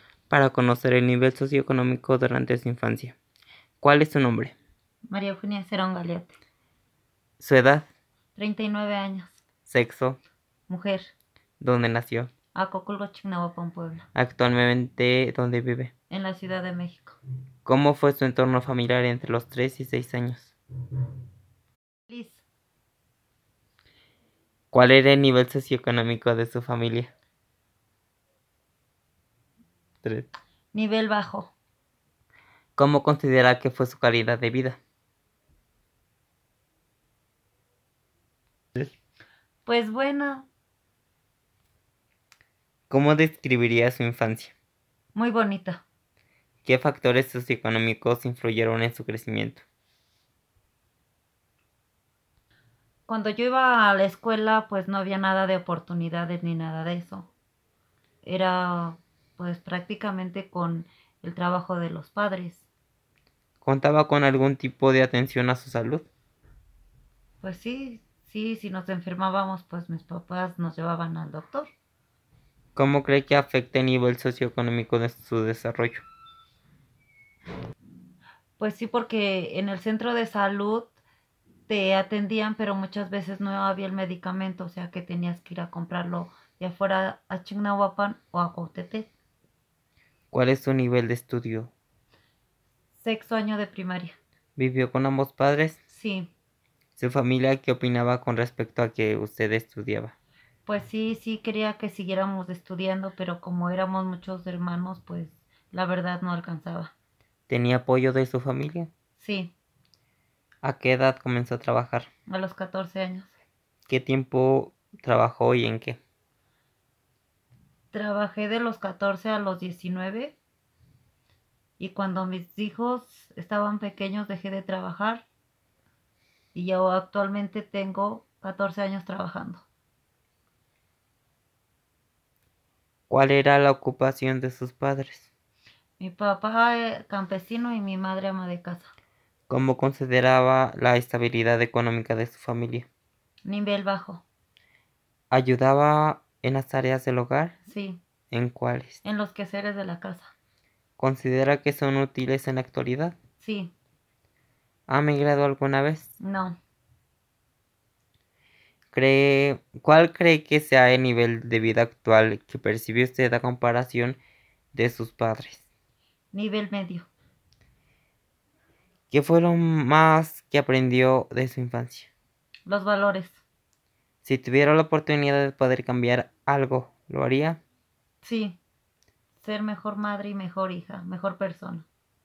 para conocer el nivel socioeconómico durante su infancia. ¿Cuál es su nombre? María Eugenia Cerón Galeote, Su edad, 39 años, sexo, mujer, dónde nació, Acoculco, Chignahuapan, Puebla, actualmente dónde vive, en la Ciudad de México. cómo fue su entorno familiar entre los 3 y 6 años, Liz, cuál era el nivel socioeconómico de su familia. Tres. nivel bajo, ¿Cómo considera que fue su calidad de vida? pues buena, ¿Cómo describiría su infancia? muy bonita. ¿Qué factores socioeconómicos influyeron en su crecimiento? Cuando yo iba a la escuela, pues no había nada de oportunidades ni nada de eso. Era pues prácticamente con el trabajo de los padres. ¿Contaba con algún tipo de atención a su salud? Pues sí, sí, si nos enfermábamos, pues mis papás nos llevaban al doctor. ¿Cómo cree que afecta el nivel socioeconómico de su desarrollo? Pues sí, porque en el centro de salud te atendían, pero muchas veces no había el medicamento, o sea que tenías que ir a comprarlo ya fuera a Chignahuapan o a Cuautepec. ¿Cuál es su nivel de estudio? Sexto año de primaria. ¿Vivió con ambos padres? Sí, ¿Su familia qué opinaba con respecto a que usted estudiaba? pues sí, sí quería que siguiéramos estudiando, pero como éramos muchos hermanos, pues la verdad no alcanzaba. ¿Tenía apoyo de su familia? Sí, ¿A qué edad comenzó a trabajar? a los 14 años. ¿Qué tiempo trabajó y en qué? Trabajé de los 14 a los 19 y cuando mis hijos estaban pequeños dejé de trabajar y yo actualmente tengo 14 años trabajando. ¿Cuál era la ocupación de sus padres? Mi papá eh, campesino y mi madre ama de casa. ¿Cómo consideraba la estabilidad económica de su familia? Nivel bajo, ¿Ayudaba en las tareas del hogar? sí, ¿En cuáles? en los quehaceres de la casa, ¿Considera que son útiles en la actualidad? sí, ¿Ha migrado alguna vez? no, ¿Cree, ¿Cuál cree que sea el nivel de vida actual que percibe usted a comparación de sus padres? nivel medio. ¿Qué fue lo más que aprendió de su infancia? Los valores, Si tuviera la oportunidad de poder cambiar algo, ¿lo haría? sí, ser mejor madre y mejor hija, mejor persona.